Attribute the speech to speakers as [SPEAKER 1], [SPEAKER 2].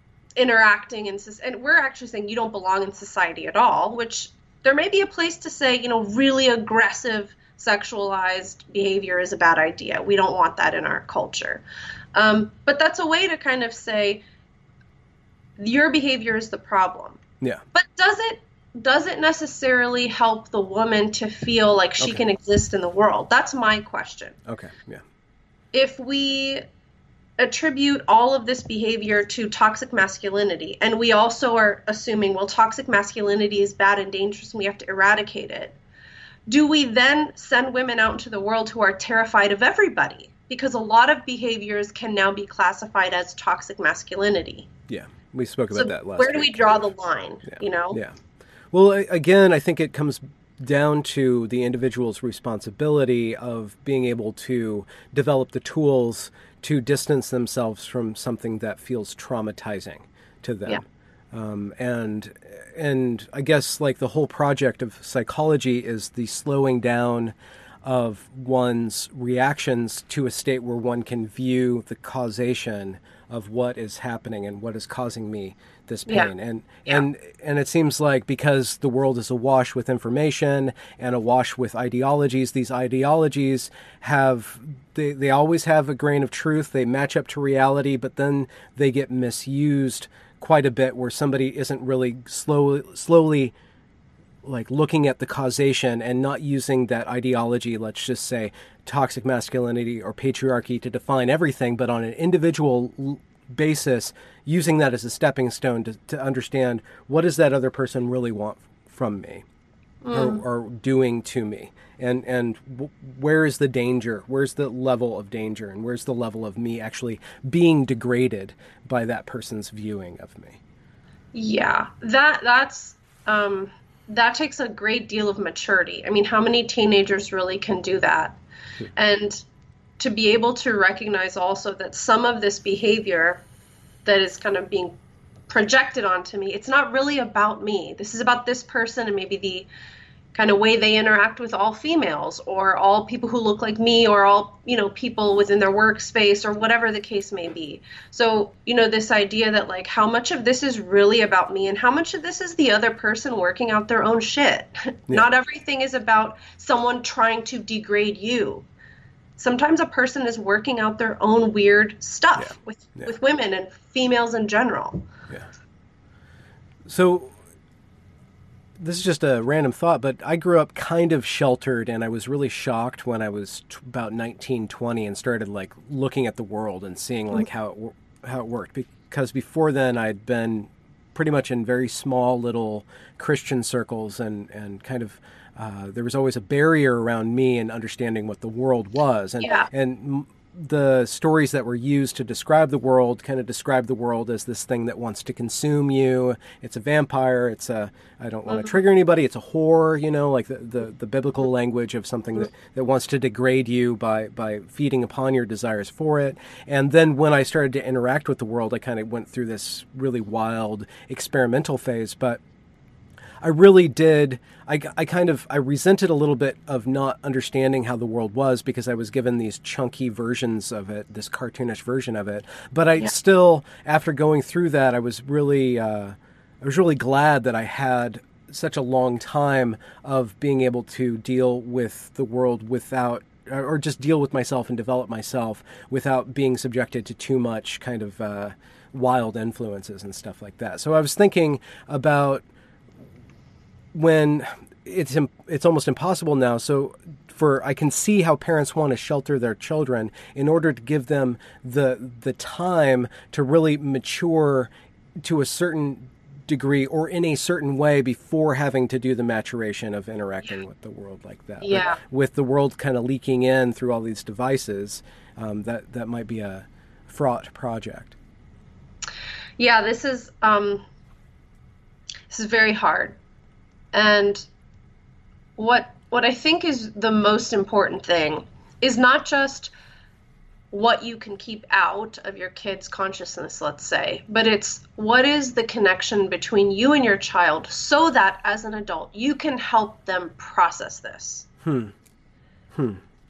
[SPEAKER 1] interacting in soc- and we're actually saying you don't belong in society at all, which there may be a place to say, you know, really aggressive sexualized behavior is a bad idea. We don't want that in our culture. Um, but that's a way to kind of say your behavior is the problem.
[SPEAKER 2] yeah.
[SPEAKER 1] But does it does it necessarily help the woman to feel like she
[SPEAKER 2] Okay.
[SPEAKER 1] can exist in the world? That's my question.
[SPEAKER 2] Okay, yeah,
[SPEAKER 1] If we attribute all of this behavior to toxic masculinity and we also are assuming well toxic masculinity is bad and dangerous and we have to eradicate it do we then send women out into the world who are terrified of everybody because a lot of behaviors can now be classified as toxic masculinity
[SPEAKER 2] yeah. We spoke about
[SPEAKER 1] so
[SPEAKER 2] that last.
[SPEAKER 1] where do we draw the line you know
[SPEAKER 2] Yeah. Well, again, I think it comes down to the individual's responsibility of being able to develop the tools to distance themselves from something that feels traumatizing to them.
[SPEAKER 1] Yeah.
[SPEAKER 2] Um, and and I guess like the whole project of psychology is the slowing down of one's reactions to a state where one can view the causation of what is happening and what is causing me this pain
[SPEAKER 1] Yeah.
[SPEAKER 2] and
[SPEAKER 1] Yeah.
[SPEAKER 2] and and it seems like because the world is awash with information and awash with ideologies these ideologies have they, they always have a grain of truth they match up to reality but then they get misused quite a bit where somebody isn't really slowly slowly like looking at the causation and not using that ideology, let's just say toxic masculinity or patriarchy to define everything, but on an individual l- basis, using that as a stepping stone to, to understand what does that other person really want from me or, or doing to me. And and w- where is the danger? Where's the level of danger? And where's the level of me actually being degraded by that person's viewing of me?
[SPEAKER 1] Yeah, that that's um, that takes a great deal of maturity. I mean, how many teenagers really can do that? And to be able to recognize also that some of this behavior that is kind of being projected onto me, it's not really about me. This is about this person and maybe the kind of way they interact with all females or all people who look like me or all you know people within their workspace or whatever the case may be so you know this idea that like how much of this is really about me and how much of this is the other person working out their own shit not everything is about someone trying to degrade you sometimes a person is working out their own weird stuff
[SPEAKER 2] Yeah.
[SPEAKER 1] with
[SPEAKER 2] Yeah.
[SPEAKER 1] with women and females in general
[SPEAKER 2] Yeah. So this is just a random thought, but I grew up kind of sheltered and I was really shocked when I was t- about 19, 20 and started like looking at the world and seeing like how it wor- how it worked because before then I'd been pretty much in very small little Christian circles and and kind of uh, there was always a barrier around me and understanding what the world was and
[SPEAKER 1] Yeah.
[SPEAKER 2] and the stories that were used to describe the world kind of describe the world as this thing that wants to consume you. It's a vampire. It's a I don't want to mm-hmm. trigger anybody. It's a whore. You know, like the, the, the biblical language of something that, that wants to degrade you by by feeding upon your desires for it. And then when I started to interact with the world, I kind of went through this really wild experimental phase. But I really did. I, I kind of I resented a little bit of not understanding how the world was because I was given these chunky versions of it, this cartoonish version of it. But I yeah. still, after going through that, I was really uh, I was really glad that I had such a long time of being able to deal with the world without or just deal with myself and develop myself without being subjected to too much kind of uh, wild influences and stuff like that. So I was thinking about when it's it's almost impossible now. So for I can see how parents want to shelter their children in order to give them the the time to really mature to a certain degree or in a certain way before having to do the maturation of interacting with the world like that.
[SPEAKER 1] Yeah.
[SPEAKER 2] But with the world kind of leaking in through all these devices, um, that that might be a fraught project.
[SPEAKER 1] Yeah, this is um, this is very hard and what what I think is the most important thing is not just what you can keep out of your kid's consciousness, let's say, but it's what is the connection between you and your child so that as an adult you can help them process this.
[SPEAKER 2] Hmm. Hmm.